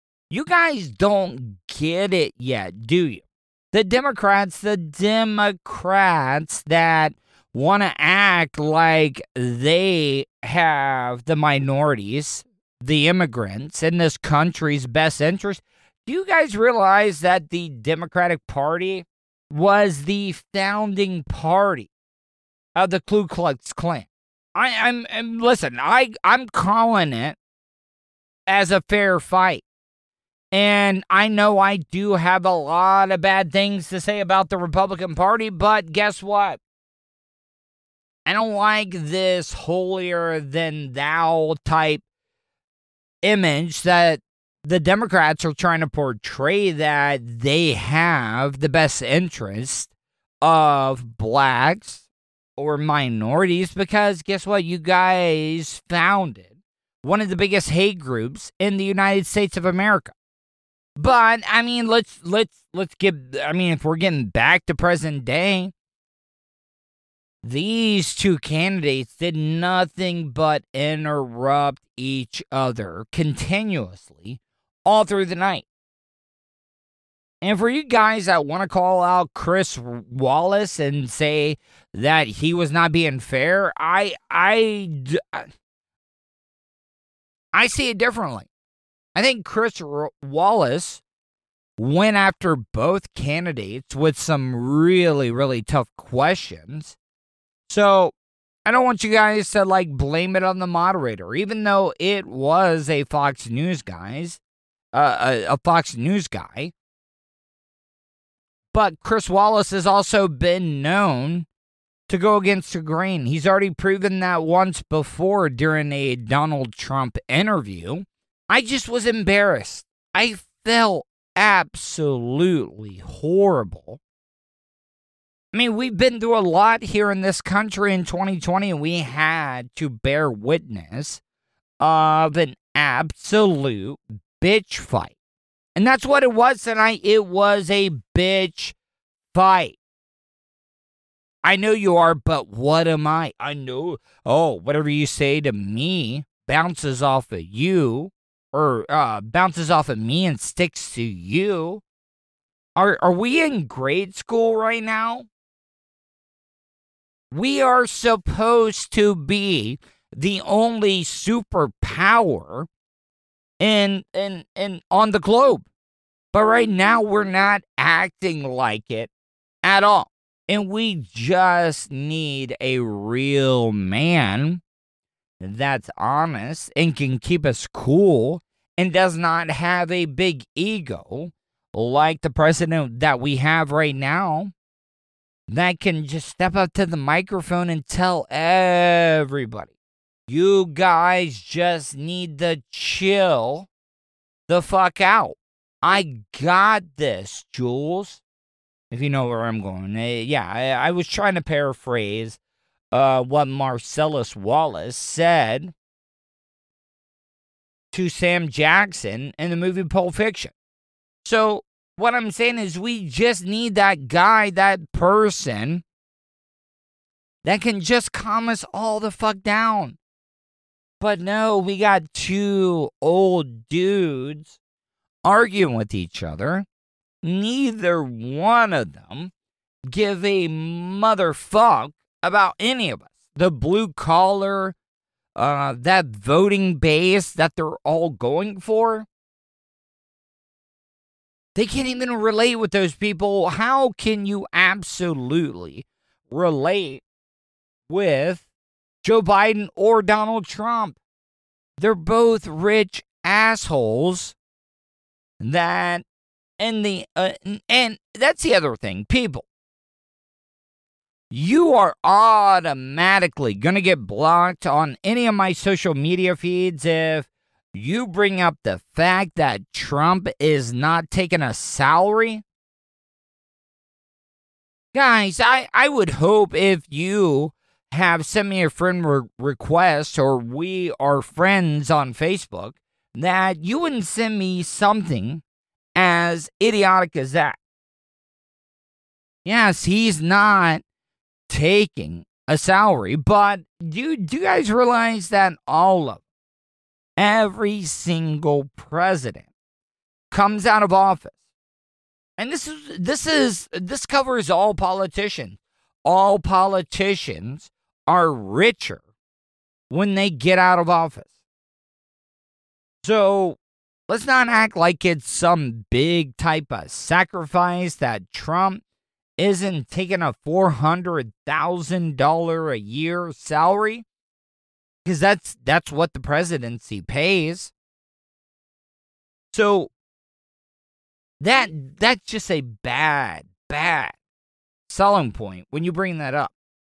You guys don't get it yet, do you? The Democrats, the Democrats that want to act like they have the minorities, the immigrants in this country's best interest. Do you guys realize that the Democratic Party was the founding party of the Ku Klux Klan. I, I'm, I'm listen. I I'm calling it as a fair fight, and I know I do have a lot of bad things to say about the Republican Party, but guess what? I don't like this holier than thou type image that the Democrats are trying to portray that they have the best interest of blacks or minorities because guess what? You guys founded one of the biggest hate groups in the United States of America. But I mean, let's let's let's get I mean, if we're getting back to present day, these two candidates did nothing but interrupt each other continuously all through the night. And for you guys that want to call out Chris Wallace and say that he was not being fair, I I I see it differently. I think Chris Wallace went after both candidates with some really really tough questions. So, I don't want you guys to like blame it on the moderator even though it was a Fox News guys uh, a, a Fox News guy. But Chris Wallace has also been known to go against the grain. He's already proven that once before during a Donald Trump interview. I just was embarrassed. I felt absolutely horrible. I mean, we've been through a lot here in this country in 2020, and we had to bear witness of an absolute bitch fight. And that's what it was tonight. It was a bitch fight. I know you are, but what am I? I know. Oh, whatever you say to me bounces off of you or uh, bounces off of me and sticks to you. Are, are we in grade school right now? We are supposed to be the only superpower and and and on the globe. But right now we're not acting like it at all. And we just need a real man that's honest and can keep us cool and does not have a big ego like the president that we have right now that can just step up to the microphone and tell everybody you guys just need to chill the fuck out. I got this, Jules. If you know where I'm going. Uh, yeah, I, I, was trying to paraphrase uh, what Marcellus Wallace said to Sam Jackson in the movie Pulp Fiction. So, what I'm saying is, we just need that guy, that person that can just calm us all the fuck down. But no, we got two old dudes arguing with each other. neither one of them give a motherfuck about any of us. The blue collar, uh, that voting base that they're all going for. They can't even relate with those people. How can you absolutely relate with Joe Biden or Donald Trump? They're both rich assholes that and the uh, and that's the other thing people you are automatically going to get blocked on any of my social media feeds if you bring up the fact that Trump is not taking a salary. Guys, I, I would hope if you have sent me a friend re- request or we are friends on Facebook that you wouldn't send me something as idiotic as that. Yes, he's not taking a salary, but do, do you guys realize that all of every single president comes out of office? And this is this is this covers all politicians. All politicians are richer when they get out of office. So let's not act like it's some big type of sacrifice that Trump isn't taking a $400,000 a year salary because that's that's what the presidency pays. So that that's just a bad bad selling point when you bring that up.